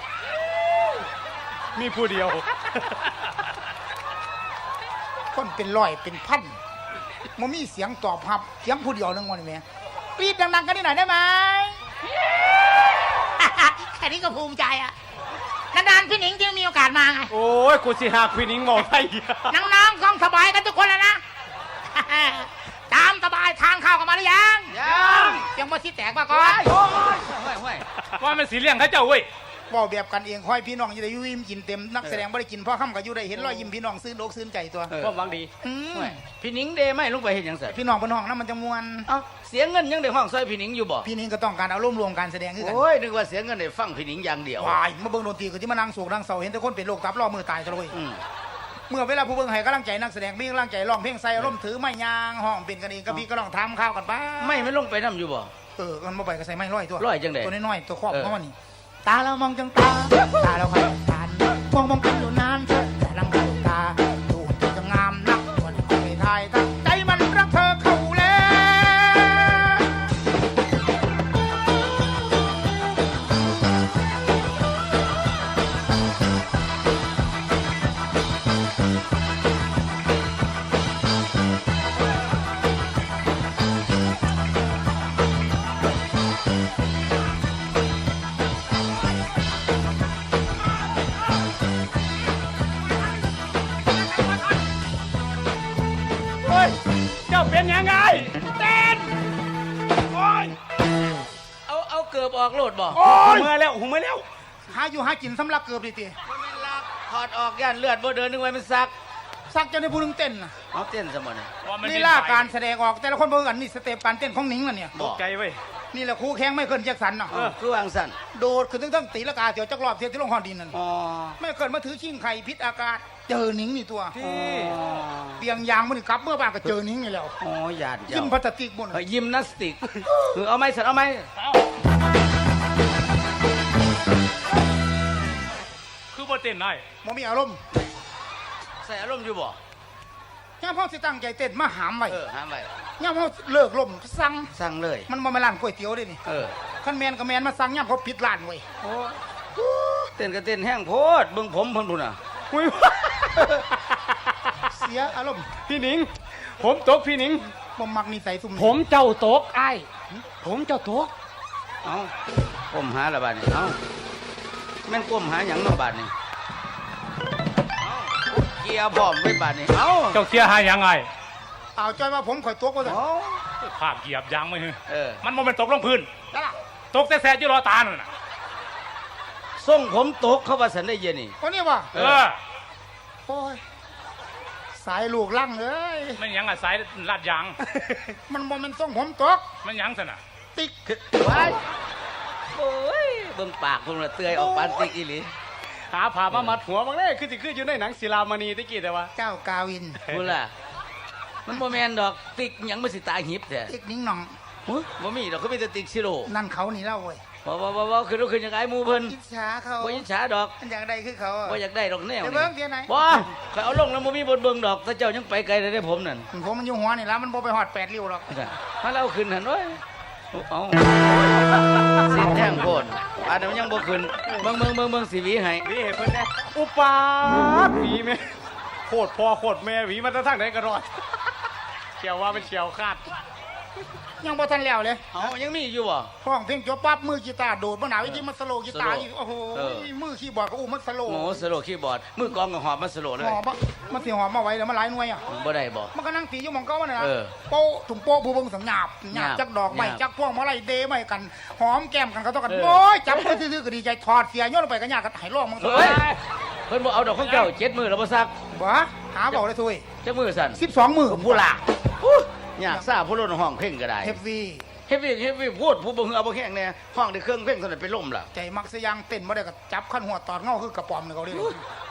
มีผู้เดียว คนเป็นร้อยเป็นพันมันมีเสียงตอบรับเสียงผู้เดียวนึงวันนี้แม่กรีดดังๆกันนิดหน่อยได้ไหม แค่นี้ก็ภูมิใจอะนานๆพี่หนิงที่มีโอกาสมาไง โอ้ย กูสิหักพี่นิ้งมองไทย น้องๆกองสบายกันทุกคนแล้วนะ ตามสบายทางเข้ากันมาหรือยังยังยังมาที่แตกมาก่อนโอ้ยห้วยห้วยว่ามันสีเลี้ยงเขาเจ้าเว้ยบอกแบบกันเองค่อยพี่น้องจะได้อยุ่ยิ้มกินเต็มนักแสดงไม่ได้กินพ่อค่ำกับอยู่ได้เห็นรอยยิ้มพี่น้องซื้อโลกซื้อใจตัวเออความหวังดีอืมห้วยพี่หนิงเดไม่ลงไปเห็นยังไงพี่น้องพี่น้องนั้นมันจะมวน เอ้าเสียเงินยังได้ห้องซอยพี่หนิงอยู่บ่พี่นี่ก็ต้องการเอาร่วมรวมการแสดงขึ้นกันโอ้ยนึกว่าเสียเงินได้ฟังพี่หนิงอย่างเดียว วายมาเบิ่งดนตรีก็ที่มานั่งสูกนั่งเสาเห็นแต่คนเป็นโรคตับรอมือตายตะเลยอืม เมื่อเวลาผู้เบิ่งให้กำลังใจนักแสดงมีกำลังใจร้องเพลงใส่อารมณ์ถือไม้ยางห้องเป็นกันเองก็พี่ก็ลองทำข้าวกันบ้างไม่ไม่ลงไปน้ำอยู่บ่ เออมันมาไปก็ใส่ไม้ร้อยตัวร้อยจังใดตัวน้อยๆตัวครอบเออ เขาว่านี่ตาเรามองจังตาตาเราคอยตานมองมองกันอยู่นาน เจ้าเป็นยังไงเต้นโอ้ยเอาเอาเกือบออกโลดบ่โอ้ยมาแล้วหูมาแล้วหาอยู่หากินสำลักเกือบดิตีมันไม่รักถอดออกย่านเลือดบ่เดินนึกว่ามันซักสักจะในผู้หนึงเต้นน่ะเอาเต้นซะบ่เนี่ยว่ามันนี่ล่าการแสดงออกแต่ละคนเบิ่งกันนี่สเต็ปการเต้นของหนิงน่ะเนี่ยตกใจเว้ย นี่แหละครูแข้งไม่เคินแจ็คสันน่ะเออคือวางสั่นโดดขึ้นตั้งตั้งตีละกาเสียวจักรอบเสียวที่ลงหอนดินนั่นอ๋อไม่เคินมาถือชิงไข่พิษอากาศ เจอหนิงนี่ตัวอ๋อเตียงยางมันกลับเมื่อบ้านก็เจอหนิงนี่แล้วอ๋อหยาดยิ้เจ้ามพลาสติกบนเฮ้ยยิมนาสติกเออเอาไหมสันเอาไหมคือบ่เต้นได้มมีอารมณ์ใส่อารมณ์อยู่บ่ย่ามพ่อสิตั้งใจเต้นมาหามไว้เออห้ามไว้ ย่ามพ่อเลิกลมสั่งสั่งเลย มันบ่มาร้านก๋วยเตี๋ยวเด้นี่เออคันแมนก็แมนมาสั่งย่ามเขาปิดร้านไว้เต้นก็เต้นแห้งโพดเบิ่งผมเพิ่นพุ่นน่ะอุ้ยเสียอารมณ์พี่หนิง ผมตกพี่หนิงบ่มักนิสัยซุ่มนี้ผมเจ้าตกไอ้ายผมเจ้าตกเอ้าก้มหาละบาดนี้เอ้าแม่นก้มหาหยังเนาะบาดนี้เอ้าเกียร์พร้อมไว้บาดนี้เอ้าเจ้าเสียหายยังไง เอาจ้อยว่าผมข่อยตัวก็ได้เอ้าภาพเหยียบยางไม่ฮึเออ มันบ่แมันตกลงพื้นได้ล่ะตกแต่แสบอยู่รอตานั่นน่ะส่งผมตกเข้าว่าสันได้เย็นนี่ คนนี้ว่าเออโอ้ยสายลูกลั่งเอ้ย มันหยังอะสายลาดยาง มันบ่แมันส่งผมตก มันหยังสนะติ๊กคือว้ายโอ้ยเบิ่งปากเพิ่นละเตื้อยออกปานติกอีหลีหาผ่ามามัดหัวบางเน่คือสิคืออยู่ในหนังศิลามณีตะกี้แต่ว่า เจ้ากาวินพูดล่ะ มันบ่แม่นดอกติกหยังมันสิตาหิบแท้ติ๊กนิ้งหน่องอุ๊ยบ่มีดอกเขามีแต่ติกซิโร่นั่นเขานี่เล่าเว้ยบ่บ่บ่บ่คือลูกคือจังไงหมู่เพิ่นอิจฉาเขาบ่อิจฉาดอกอันอย่างใดคือเขาอะบ่อยากได้ดอกแนวเดี๋ยวนี่เบิ่งเดี๋ยวไหนบ่ข่อยเอาลงแล้วบ่มีบทเบิ่งดอกถ้าเจ้ายังไปไกลได้ผมนั่นผมมันอยู่หัวนี่แล้วมันบ่ไปหอดแปดริ้วหรอกถ้าเราขึ้นหั่นโอ้ยเอาสิแท่งโพดอันนั้นมันยังบ่ขึ้นเบิ่งเบิ่งเบิ่งเบิ่งสิหวีให้หวีเห็นเพิ่นแน่อุปาทหวีแม่โคตรพ่อโคตรแม่หวีมันจะทั้งไหนก็รอด เขียวว่าเป็นเขียวคาดยังบ่ทันแล้วเลยเอายังมีอยู่บ่ห้องเพลงจบปั๊บมือกีตาร์โดดมาหนาวอีกทีมันสโลว์กีตาร์สโลว์อีกโอ้โหเออมือคีย์บอร์ดก็อู้มันสโลว์โอ้โหสโลว์คีย์บอร์ดมือกลองกับหอบมาสโลว์เลยหอมอะมันสิหอมมาไว้แล้วมันหลายหน่วยอะบ่ได้บ่มันก็นั่งตีอยู่หมองเก้ามันน่ะนะเออโป๊ะถุงโป๊ะผู้เบิ่งสังหยาบหยาบหยาบจักดอกไม้หยาบจักพวงมาลัยเดไม้กันหอมแก้มกันเขาต้องกันเออโอ้ยจับมือซื่อๆก็ดีใจถอดเสียโยนลงไปก็ยากกันให้ร้องมันเฮ้ยเพิ่นบ่เอาดอกของเจ้าเจ็ดมือแล้วบ่ซักบ่ หาบอกเลยทุยจักมือสั่น12มื้อผู้ล่ะอู้อยากทราบผู้ล้นห้องเพ่งก็ได้เฮฟวีเฮฟวี่เฮฟวี่พูดผู้บ่ฮือเอาบ่แข็งแน่ห้องได้เครื่องเพ่งเท่านั้นเป็นลมล่ะใจมักสยางเต้นบ่ได้ก็จับขั้นหัวตอดเงาคือกระป๋อมนี่เขาเรียก